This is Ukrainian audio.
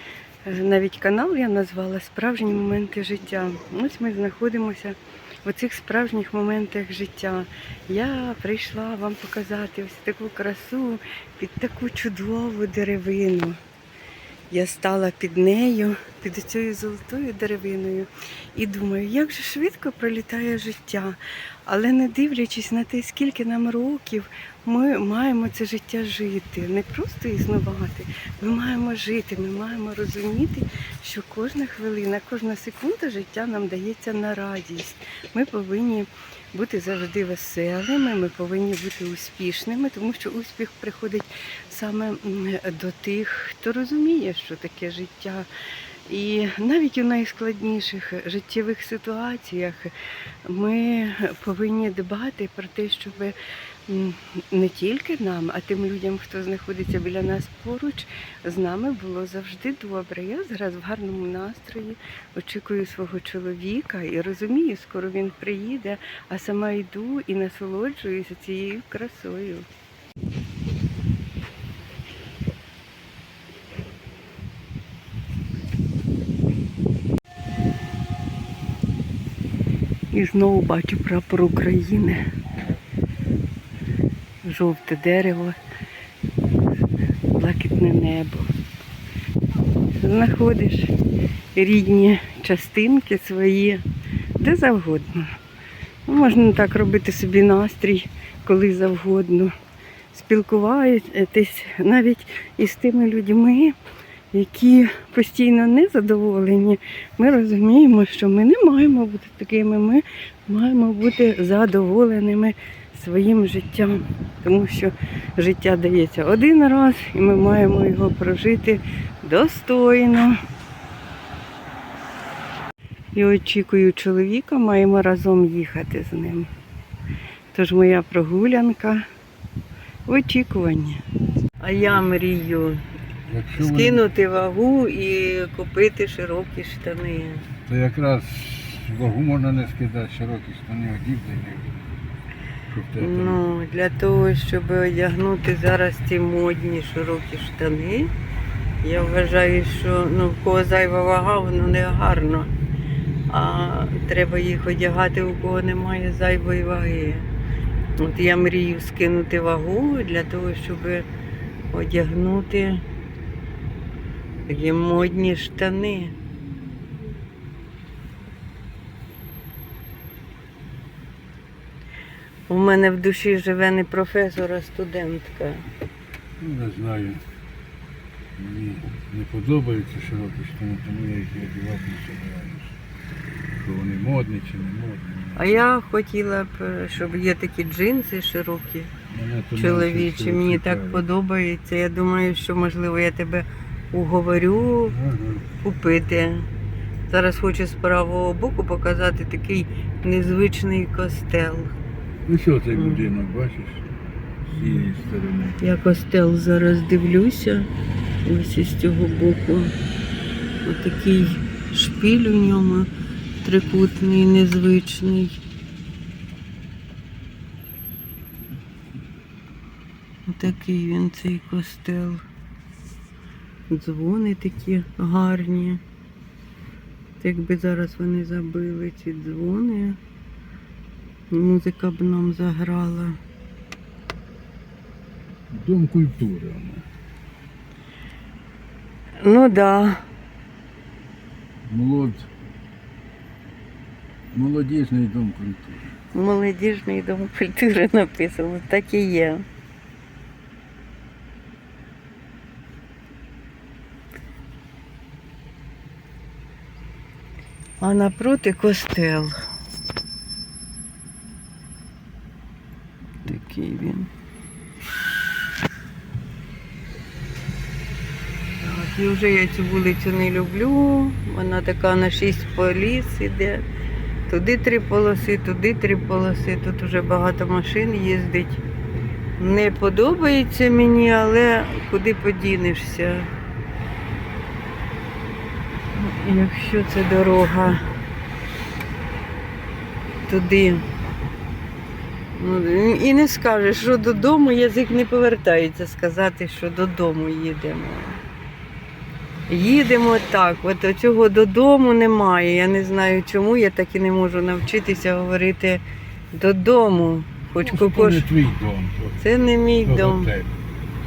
Е, Навіть канал я назвала Справжні моменти життя. Ось ми знаходимося в цих справжніх моментах життя. Я прийшла вам показати ось таку красу під таку чудову деревину. Я стала під нею, під цією золотою деревиною, і думаю, як же швидко пролітає життя. Але не дивлячись на те, скільки нам років, ми маємо це життя жити, не просто існувати. Ми маємо жити, ми маємо розуміти, що кожна хвилина, кожна секунда життя нам дається на радість. Ми повинні бути завжди веселими, ми повинні бути успішними, тому що успіх приходить саме до тих, хто розуміє, що таке життя. І навіть у найскладніших життєвих ситуаціях ми повинні дбати про те, щоб не тільки нам, а тим людям, хто знаходиться біля нас поруч, з нами було завжди добре. Я зараз в гарному настрої очікую свого чоловіка і розумію, скоро він приїде, а сама йду і насолоджуюся цією красою. І знову бачу прапор України. Жовте дерево, блакитне небо. Знаходиш рідні частинки свої де завгодно. Ну, Можна так робити собі настрій, коли завгодно. Спілкуватись навіть із тими людьми, які постійно незадоволені. Ми розуміємо, що ми не маємо бути такими, ми маємо бути задоволеними своїм життям, тому що життя дається один раз, і ми маємо його прожити достойно. І очікую чоловіка, маємо разом їхати з ним. Тож моя прогулянка в очікуванні. А я мрію Якщо ви, скинути вагу і купити широкі штани. то якраз вагу можна не скидати, широкі штани одіблені. Ну, для того, щоб одягнути зараз ці модні широкі штани, я вважаю, що ну, в кого зайва вага, воно не гарно. А треба їх одягати, у кого немає зайвої ваги. От я мрію скинути вагу для того, щоб одягнути такі модні штани. У мене в душі живе не професор, а студентка. Ну, не знаю. Мені не подобаються широкі штани, тому я їх одягати не собираюся. Що вони модні чи не модні. А я хотіла б, щоб є такі джинси широкі, Мене то чоловічі. Мені цікавить. так подобається. Я думаю, що можливо я тебе уговорю Ага. купити. Зараз хочу з правого боку показати такий незвичний костел. Ну що цей будинок, бачиш? З цієї сторони. Я костел зараз дивлюся. Ось із цього боку. Отакий шпиль у ньому трикутний, незвичний. Отакий він цей костел. Дзвони такі гарні. Якби зараз вони забили ці дзвони, музика б нам заграла. Дом культури. Ну. Да. Молод... Молодіжний дом культури. Молодіжний дом культури написано, так і є. А напроти костел. Такий він. І вже я цю вулицю не люблю. Вона така на шість поліс іде. Туди три полоси, туди три полоси. Тут вже багато машин їздить. Не подобається мені, але куди подінешся. Якщо це дорога туди і не скажеш, що додому язик не повертається сказати, що додому їдемо. Їдемо так, от цього додому немає. Я не знаю чому, я так і не можу навчитися говорити додому. Хоч Ну, це не твій дом, Це не мій то дом, готель.